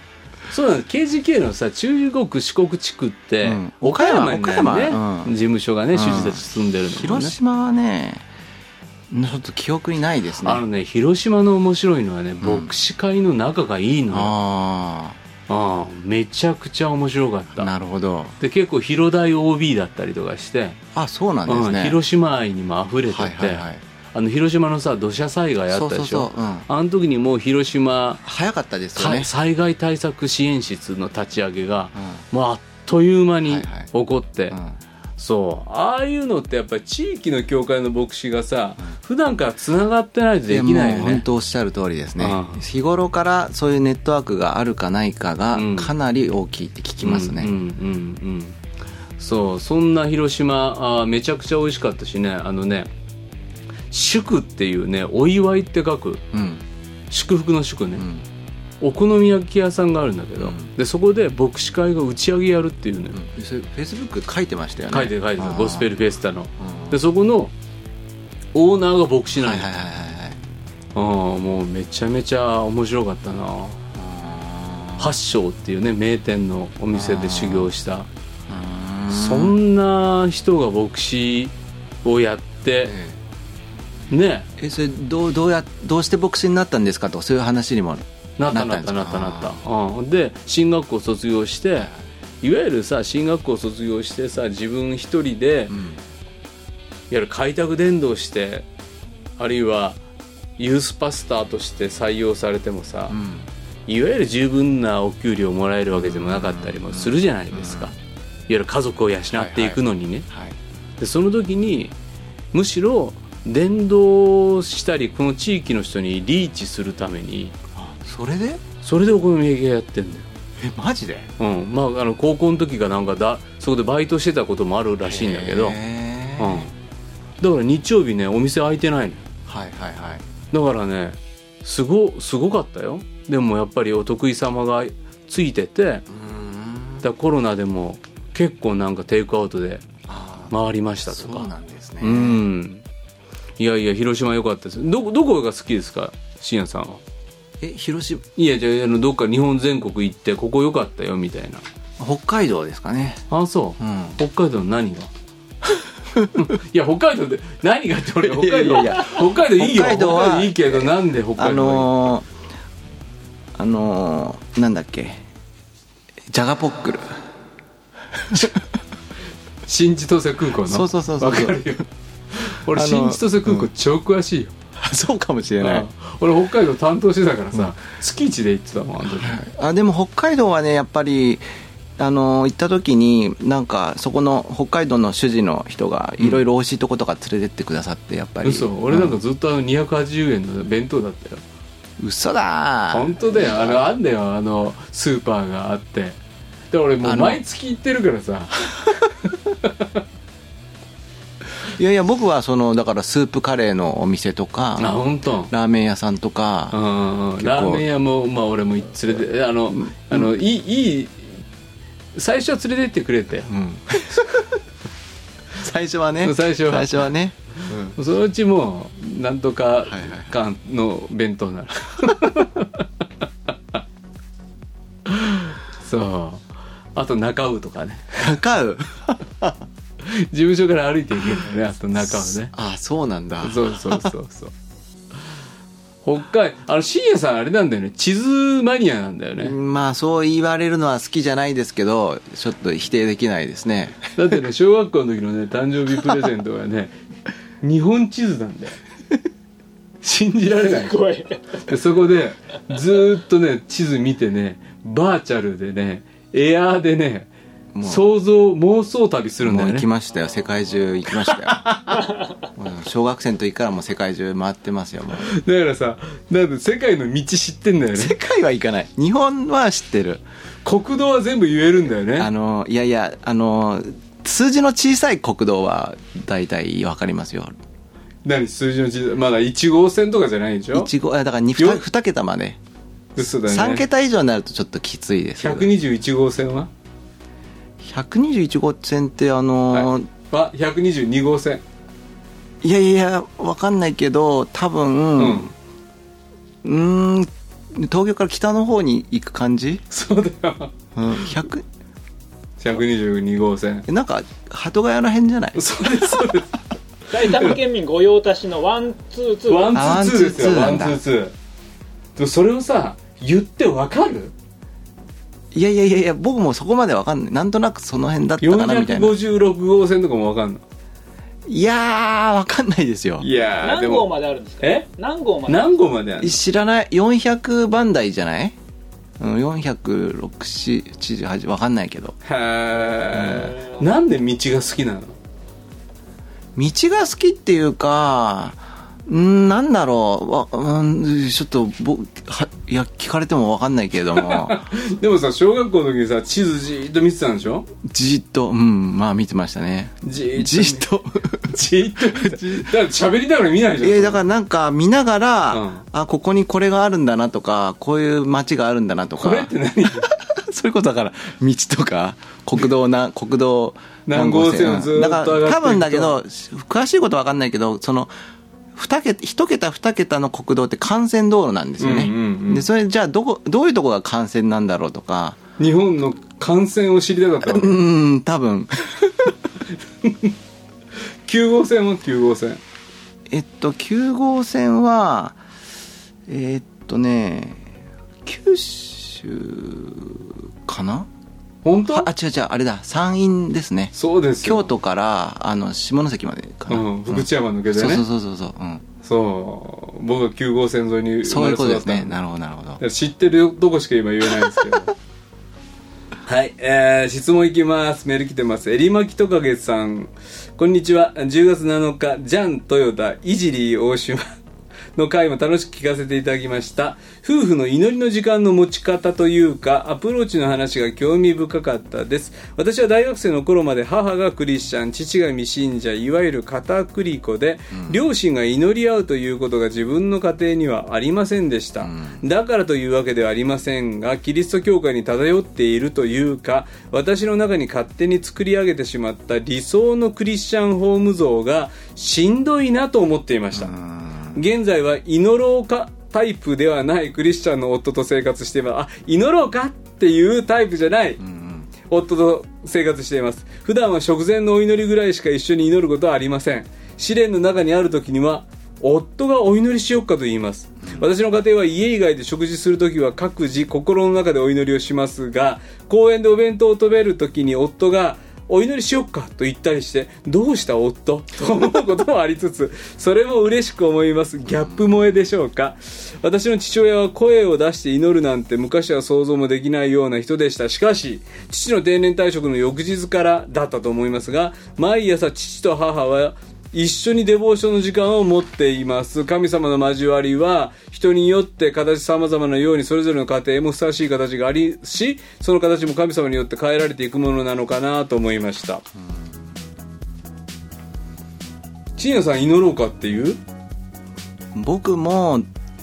そうなの KGK のさ中国四国地区って、うん岡山になる岡ね、山うん事務所がねうん主事たち住んでるのもね、広島はねちょっと記憶にないですねあのね広島の面白いのはねん牧師会の仲がいいのよ、あああめちゃくちゃ面白かっあたなるほどで結構広大 OB だったりとかして、あそうなんでうすんね、広島愛にも溢れてて、はいはいはいあの広島のさ土砂災害あそっうたでしょそうそう、うん、あの時にもう広島早かったですよねさ災害対策支援室の立ち上げが、うもうあっという間はにいはい起こって、んうんそうああいうのってやっぱ地域の教会の牧師がさ普段からつながってないとできなやいよもう本ね当おっしゃる通りですねうん日頃からそういうネットワークがあるかないかがうんかなり大きいって聞きますね、うんうんうんうんそうそんな広島あーめちゃくちゃ美味しかったしねあのね祝っていうねお祝いって書くうん祝福の祝ね、んお好み焼き屋さんがあるんだけど、うんでそこで牧師会が打ち上げやるっていうのよ、うんそれフェイスブック書いてましたよね書いてる書いてるあーゴスペルフェスタのうんでそこのオーナーが牧師なはんいよはいはいはいはいあーもうめちゃめちゃ面白かったな八章っていうね名店のお店で修行したそんな人が牧師をやってえねえそれどうどうやどうして牧師になったんですかとかそういう話にもなったななっったたなったなったあうん、で進学校卒業していわゆるさ進学校卒業してさ自分一人で、いわゆる開拓伝道してあるいはユースパスターとして採用されてもさ、んいわゆる十分なお給料もらえるわけでもなかったりもするじゃないですか、いわゆる家族を養っていくのにね、はいでその時にむしろ伝道したりこの地域の人にリーチするためにそれでそれでお好み焼き屋やってんだよえマジでうんまあ、あの高校の時がなんかだそこでバイトしてたこともあるらしいんだけど、へーうん、だから日曜日ねお店開いてないはいはいはいのだからねすごすごかったよでもやっぱりお得意様がついててだからコロナでも結構なんかテイクアウトであ回りましたーとそうなかんですね、うんいやいや広島良かったですどこどこが好きですか信也さんはえ広島いやじゃああのどっか日本全国行ってここ良かったよみたいな北海道ですかねあそう、うん北海道の何が いや北海道で何がって俺北海道いやいやいや北海道いいよ北海道は北いいけどなんで北海道がいあいのー、あのー、なんだっけジャガポックル新千歳空港のそうそうそうそうわかるよ俺あの新千歳空港超詳しいよ、そうかもしれない、俺北海道担当してたからさ、月一で行ってたもんあの時あでも北海道はねやっぱりあの行った時になんかそこの北海道の主人の人がいろいろ美味しいとことか連れてってくださってやっぱり嘘俺なんかうずっとあの280円の弁当だったよ嘘だー本当だよあのあんだよあのスーパーがあってで俺もあうの毎月行ってるからさいやいや僕はそのだからスープカレーのお店とあか本当。ラーメン屋さんとうかんうんうん結構ラーメン屋もまあ俺も連れてあのあのいいいい最初は連れてってくれてうん最初はね最初はねそのうちもうなんとかはいかんの弁当なら そうあと中尾とかね高 う事務所から歩いていけるんだねあと中尾ねあそうなんだそうそうそうそう北海あの深夜さんあれなんだよね地図マニアなんだよねまあそう言われるのは好きじゃないですけどちょっと否定できないですねだってね小学校の時のね誕生日プレゼントがね日本地図なんだよ信じられないでそこでずーっとね地図見てねバーチャルでねエアーでねもう想像妄想旅するんだもうよ行ねきましたよ世界中行きました よもう小学生の時からもう世界中回ってますよもうだからさなんか世界の道知ってんだよ世ね界は行かない日本は知ってる国道は全部言えるんだよねあのいやいやあの数字の小さい国道は大体分かりますよ何数字の地図まだ1号線とかじゃないでしょ一号あだから 2, よ2桁まで嘘だね3桁以上になるとちょっときついですけど121号線は121号線ってあの、は122号線い、やいやいや分かんないけど多分うーん東京から北の方に行く感じ、そうだようん、100 122号線えなんか鳩ヶ谷らへんじゃないそうですそうです埼玉県民御用達のワンツーツーワンツーツーですよあワワンンツツーーツーでもそれをさ言ってわかるいやいやいやいや僕もそこまで分かんないなんとなくその辺だったかなみたいな456号線とかもわかんのいやー分かんないですよいやーで何号もまであるんですかえ何号まで何号まである知らない400番台じゃないうん40678分かんないけどへえなんで道が好きなの道が好きっていうかうんなんだろうわ、うん、ちょっとぼはいや聞かれても分かんないけれど もでもさ小学校の時にさ地図じーっと見てたんでしょじーっとうんまあ見てましたねじーっとじーっとじーっと見てただから喋りながら見ないじゃんえだからなんか見ながら、うんあここにこれがあるんだなとかこういう街があるんだなとかこれって何 そういうことだから道とか国道な国道何号線をずーっと上がっていくとだから多分だけど詳しいことは分かんないけどその二桁一桁二桁の国道って幹線道路なんですよね、うんうんうんでそれじゃあどこどういうとこが幹線なんだろうとか日本の感染を知りたかったわけうーん多分9号線は9号線えっと9号線はえーっとね九州かな本当あ違う違うあれだ山陰ですねそうですよ京都からあの下関までかな、うん、福知山抜けてそうね、そうそうそうそうそう、うん、僕は9号線沿いに生そうまいれうこ育とったですねだかなるほどなるほどら知ってるどこしか今言えないんですけど はい、えー、質問いきますメール来てますえりまきとかげさんこんにちは10月7日ジャン豊田いじり大島の回も楽しく聞かせていただきました夫婦の祈りの時間の持ち方というかアプローチの話が興味深かったです私は大学生の頃まで母がクリスチャン父が未信者いわゆる片栗粉で、両親が祈り合うということが自分の家庭にはありませんでした、だからというわけではありませんがキリスト教会に漂っているというか私の中に勝手に作り上げてしまった理想のクリスチャンホーム像がしんどいなと思っていました、現在は祈ろうかタイプではないクリスチャンの夫と生活していますあ祈ろうかっていうタイプじゃない、夫と生活しています普段は食前のお祈りぐらいしか一緒に祈ることはありません試練の中にある時には夫がお祈りしよっかと言います私の家庭は家以外で食事するときは各自心の中でお祈りをしますが公園でお弁当を食べるときに夫がお祈りしよっかと言ったりしてどうした夫 と思うこともありつつそれも嬉しく思いますギャップ萌えでしょうか私の父親は声を出して祈るなんて昔は想像もできないような人でしたしかし父の定年退職の翌日からだったと思いますが毎朝父と母は一緒にデボーションの時間を持っています神様の交わりは人によって形様々なようにそれぞれの家庭もふさわしい形がありしその形も神様によって変えられていくものなのかなと思いました椎名さん祈ろうかっていう僕も